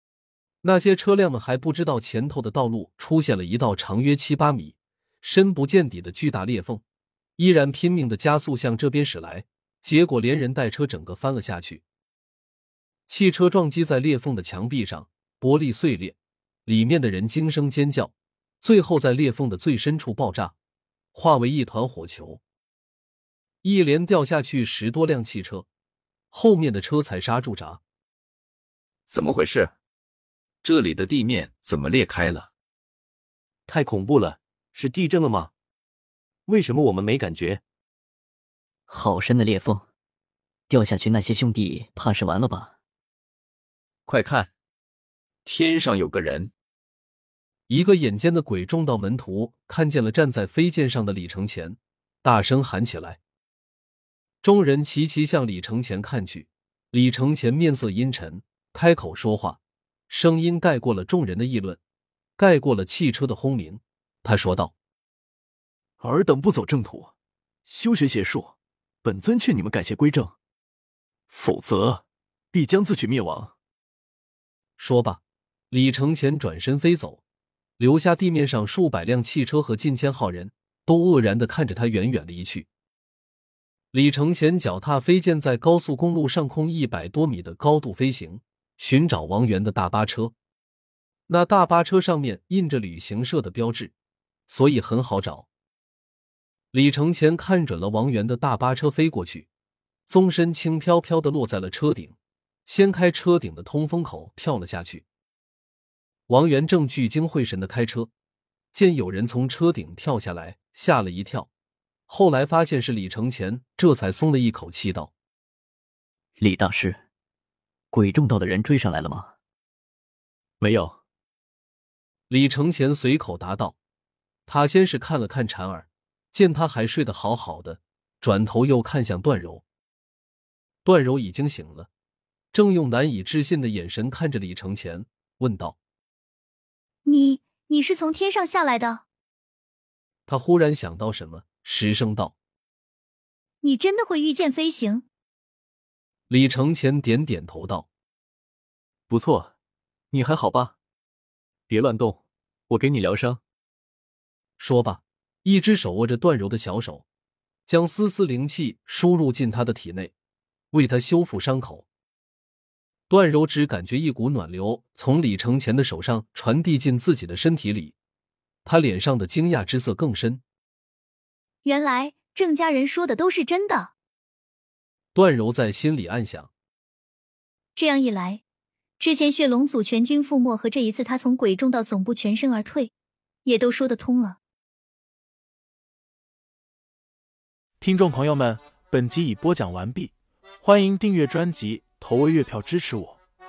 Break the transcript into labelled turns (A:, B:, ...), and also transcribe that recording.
A: 那些车辆们还不知道前头的道路出现了一道长约七八米、深不见底的巨大裂缝，依然拼命的加速向这边驶来，结果连人带车整个翻了下去。汽车撞击在裂缝的墙壁上，玻璃碎裂，里面的人惊声尖叫，最后在裂缝的最深处爆炸，化为一团火球。一连掉下去十多辆汽车，后面的车才刹住闸。
B: 怎么回事？这里的地面怎么裂开了？
C: 太恐怖了！是地震了吗？为什么我们没感觉？
D: 好深的裂缝，掉下去那些兄弟怕是完了吧？
B: 快看，天上有个人！
A: 一个眼尖的鬼众道门徒看见了站在飞剑上的李承前，大声喊起来。众人齐齐向李承前看去，李承前面色阴沉，开口说话。声音盖过了众人的议论，盖过了汽车的轰鸣。他说道：“
E: 尔等不走正途，修学邪术，本尊劝你们改邪归正，否则必将自取灭亡。”
A: 说罢，李承前转身飞走，留下地面上数百辆汽车和近千号人都愕然的看着他远远离去。李承前脚踏飞剑在高速公路上空一百多米的高度飞行。寻找王源的大巴车，那大巴车上面印着旅行社的标志，所以很好找。李承前看准了王源的大巴车飞过去，纵身轻飘飘的落在了车顶，掀开车顶的通风口跳了下去。王源正聚精会神的开车，见有人从车顶跳下来，吓了一跳，后来发现是李承前，这才松了一口气，道：“
D: 李大师。”鬼众道的人追上来了吗？
E: 没有。
A: 李承前随口答道。他先是看了看婵儿，见他还睡得好好的，转头又看向段柔。段柔已经醒了，正用难以置信的眼神看着李承前，问道：“
F: 你你是从天上下来的？”
A: 他忽然想到什么，失声道：“
F: 你真的会御剑飞行？”
A: 李承前点点头道：“
E: 不错，你还好吧？别乱动，我给你疗伤。”
A: 说罢，一只手握着段柔的小手，将丝丝灵气输入进他的体内，为他修复伤口。段柔只感觉一股暖流从李承前的手上传递进自己的身体里，他脸上的惊讶之色更深。
F: 原来郑家人说的都是真的。
A: 段柔在心里暗想：
F: 这样一来，之前血龙组全军覆没和这一次他从鬼众到总部全身而退，也都说得通了。
G: 听众朋友们，本集已播讲完毕，欢迎订阅专辑，投喂月票支持我。